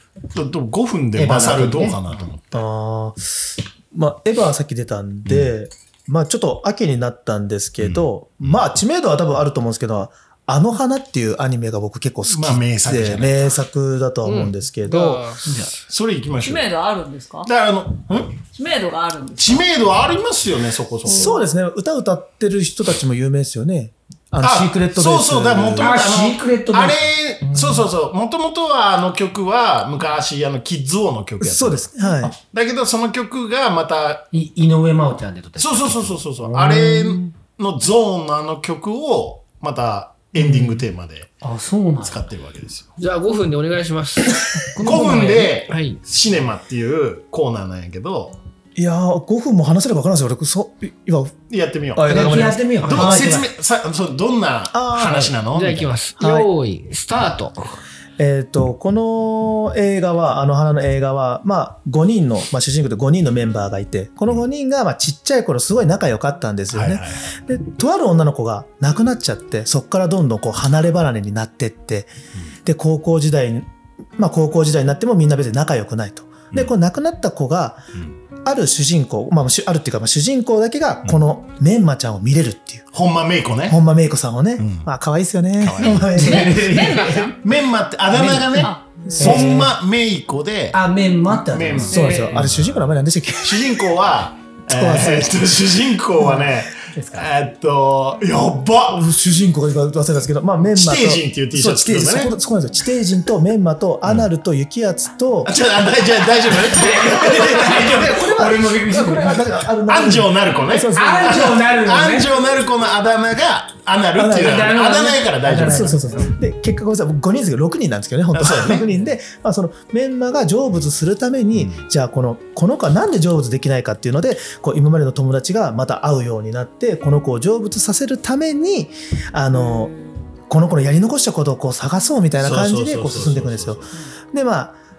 とと5分で勝るどうかなと思って、あーまあ、エヴァはさっき出たんで、まあちょっと秋になったんですけど、まあ知名度は多分あると思うんですけど、あの花っていうアニメが僕結構好きで、まあ名作じゃない名作だとは思うんですけど、それ行きまし知ょう名度あるんですかだからあのん知名度があるんです知名度ありますよねそこそこそうですね、歌歌ってる人たちも有名ですよね。あの、あシークレットベース。そうそうだから元々あのシークレットベーあれそうそうそうもともとはあの曲は昔あのキッズ王の曲やったそうですね、はい。だけどその曲がまたに。い井上真央ちゃんで撮ってそうそうそうそうそうそうあれのゾーンのあの曲をまたエンディングテーマであ、そうなん使ってるわけですよじゃあ5分でお願いします。 5分ではい。シネマっていうコーナーなんやけどいやー、5分も話せれば分からんですよ。俺、そ今、やってみようあだけやっいてみよう。どうはい説明さそうどんな話なのじゃみあ行たきいなます。はい用意、スタート。えっ、と、この映画は、あの花の映画は、まあ、5人の、まあ、主人公で5人のメンバーがいて、この5人が、まあ、ちっちゃい頃、すごい仲良かったんですよね。はいはいはいで、とある女の子が亡くなっちゃって、そこからどんどんこう離れ離れになってって、で、高校時代に、まあ、高校時代になってもみんな別に仲良くないと。で、この亡くなった子が、ある主人公、まあ、しあるっていうか、まあ、主人公だけが、このメンマちゃんを見れるっていう。本間メイコね本間芽衣子さんをね、んまあ、可愛いですよね。可愛いメンマってあだ名がねあ本間メイコであ、メンマってあメるンマそうなんですよ。あれ、主人公の名前なんでしたっけ主人公 は、えそうなんでーすっと、主人公はね、えーっと、やっば主人公が今忘れたんですけど、まあ、メンマと。地底人っていう T シャツそ着てう地底人るそんだこそこなんですよ。地底人とメンマとアナルと雪圧と、あ、ちょ、あ、大丈夫、大丈夫 大丈夫。俺もびっくりしこれは確かあの安城なる子ね。そうそう安城なるのね安城なる子のあだ名が、アナルっていうのがあアるナルあだ名やから大丈夫。そうそうそうそうで結果ごめんなさい僕5人ですけど6人なんですけどね本当あ そうはだね6人で、まあ、そのメンマが成仏するために、じゃあこのこの子はなんで成仏できないかっていうのでこう今までの友達がまた会うようになってこの子を成仏させるためにあのこの子のやり残したことをこう探そうみたいな感じでこう進んでいくんですよ。でまあ